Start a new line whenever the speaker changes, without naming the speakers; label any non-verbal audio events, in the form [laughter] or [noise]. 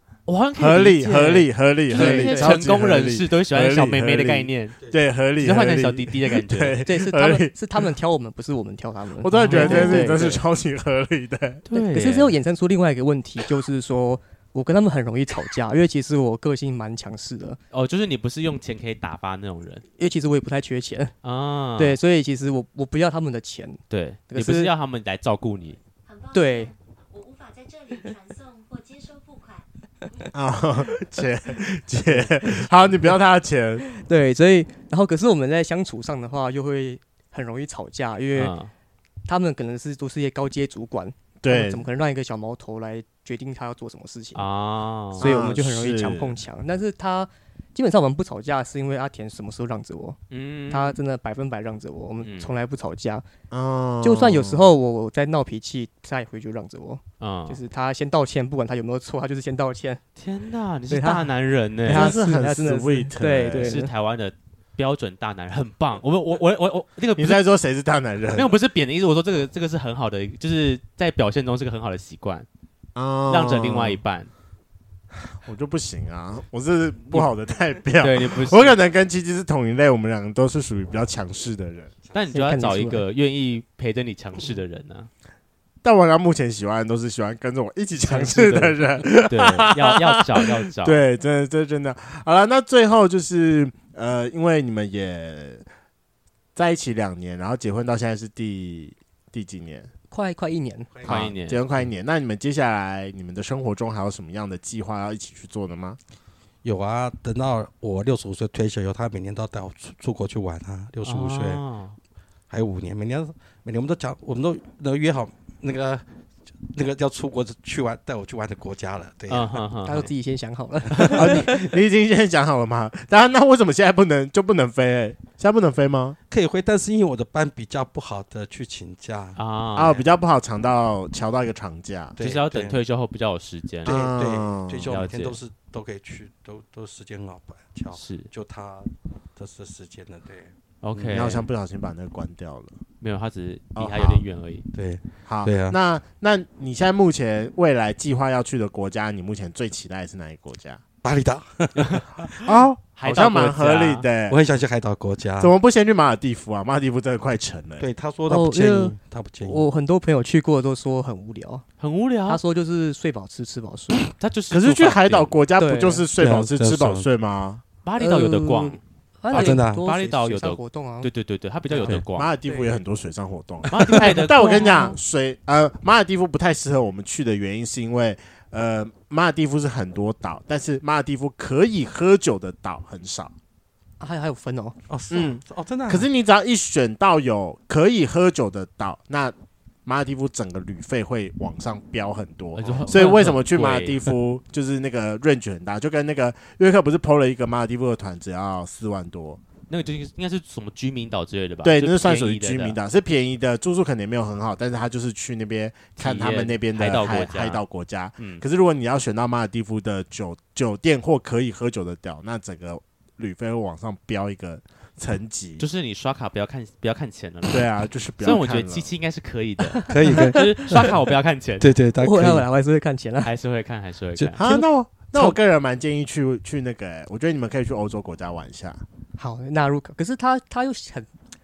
我好像可以
合理
解
合，理合理
就
合
是
理
那些，
超
成
级
功
合
人
理
士都会喜欢
合理
小妹妹
合
的
理
概念，
对合理，
只是换
合
成
理
小弟弟的感觉。
对，
对，是
合
他
理
哎
们是他们挑我们，不是我们挑他们。
我突然觉得这件事情真是
对对对
超级合理 [laughs] 的。
对，
可是这又衍生出另外一个问题，就是说我跟他们很容易吵架，因为其实我个性蛮强势的，
哦，就是你不是用钱可以打发那种人
因为其实我也不太缺钱，
啊。
对，所以其实我我不要他们的钱，
对，
可
你不是
是
要他们来照顾你，
很抱歉
对，
我无法在这里传送或接收付款。
啊， [laughs] 姐姐，好，你不要他的钱，
对，所以然后可是我们在相处上的话，就会很容易吵架，因为
嗯
他们可能是都是一些高阶主管，他们
对
怎，么可能让一个小毛头来决定他要做什么事情？
啊，
所以我们就很容
啊
易强
是
碰强。但是他基本上我们不吵架，是因为阿田什么时候让着我，
嗯
他真的百分百让着我，我
嗯
们从来不吵架。
哦
就算有时候我我在闹脾气，他也会就让着我，
嗯
就是他先道歉，不管他有没有错，他就是先道歉。
天哪，你是
对他
大男人呢、
对
他
他
是
是
很
他真的是
sweet，
对
欸
你
哎
对
是台湾的标准大男人，很棒。我们我我我我那个不
你
是
在说谁是大男人？
那个不是贬的意思，我说这个这个是很好的，就是在表现中是个很好的习惯，
哦
让着另外一，半。
我就不行啊，我是不好的代表。
对你不是
我，可能跟七七是同一类，我们两个都是属于比较强势的人，
但你就要找一个愿意陪着你强势的人啊呢、
但我刚目前喜欢的都是喜欢跟着我一起强势的人，
对，要要找要找。
[laughs] 对，真的，这真的。好了，那最后就是呃，因为你们也在一起两年，然后结婚到现在是第第几年？
快快一年，
快一年
好结婚快一年。那你们接下来你们的生活中还有什么样的计划要一起去做
[laughs]
的吗？
有啊，等到我六十五岁退休以后，他每年都要带我出出国去玩啊。六十五岁
哦
还有五年，每年每年我们都讲，我们都都约好那个那个要出国去玩，带我去玩的国家了。对啊、
嗯哼哼
他都自己先想好
[laughs]
了。
啊，你你已经先讲好了吗？当然，那为什么现在不能就不能飞、欸？现在不能飞吗？
可以回，但是因为我的班比较不好的去请假，
啊，
啊，比较不好抢到瞧到一个长假。
对
就是要等。
对
退休后比较有时间。
对
啊
对，退休
了
每天
解
都是都可以去，都都时间好吧，巧
是
就他的这时间了，对
OK，
嗯你好像不小心把那个关掉了。
没有，他只是
哦
离他有点远而已。
对。
好，
对啊
那那你现在目前未来计划要去的国家，你目前最期待的是哪一个国家？
巴厘岛，
哦，
海岛
好像
国
蛮
家
合理的欸
我。很想去海岛国家
怎。么不先去马尔蒂夫啊？马尔蒂夫真的快沉了欸。
对，他说他
哦
不建
因
议
为，
他不建议。
我很多朋友去过都说很无聊，
很无聊
他。说就是睡饱吃，吃饱 [coughs] 睡。
他就是
可是去
住饭
海岛
店
国家不
对
就是睡饱吃
对啊
吃饱睡吗？
巴厘岛有的逛，
嗯
啊真的啊
很多
巴厘岛
水
有的
上活动啊，
对对对对，他比较有得
对
逛
马。尔蒂夫也很多水上活动。
马尔代夫
[laughs]
哎
的，
但我跟你
逛
讲，水呃，马尔蒂夫不太适合我们去的原因是因为呃，马尔蒂夫是很多岛，但是马尔蒂夫可以喝酒的岛很少。
啊还有还有分哦，
哦，是哦哦，真的啊。
可是你只要一选到有可以喝酒的岛，那马尔蒂夫整个旅费会往上飙很多
呃。就很
[laughs] 所以为什么去马尔蒂
很
夫就是那个 range 很大，就跟那个约克不是 PO 了一个马尔蒂夫的团，只要四万多，
贵那个就是应该是什么居民岛之类的吧？
对，
就
那算属
便
于
宜的
居民岛，是便宜的，住宿可能也没有很好，但是他就是去那边看他们那边的
体验海岛
海
国家
海岛国家。
嗯，
可是如果你要选到马尔蒂夫的酒酒店或可以喝酒的岛，那整个旅费会往上飙一个层级。
就是你刷卡不要看不要看钱了啦。
对啊，就是不
虽
要
然
看
我觉得
了
七七应该是可以的，
[laughs]
[laughs]
可以可以，
就是刷卡我不要看
[laughs]
钱，
对对，他
我
可
来我
以。
来我还是会看钱啊。
还是会看还是会
就
看。
啊，
天
那我那
超
我个人蛮建议去去那个、欸，我觉得你们可以去欧洲国家玩
[laughs]
一下。
好纳入考，可是他他又很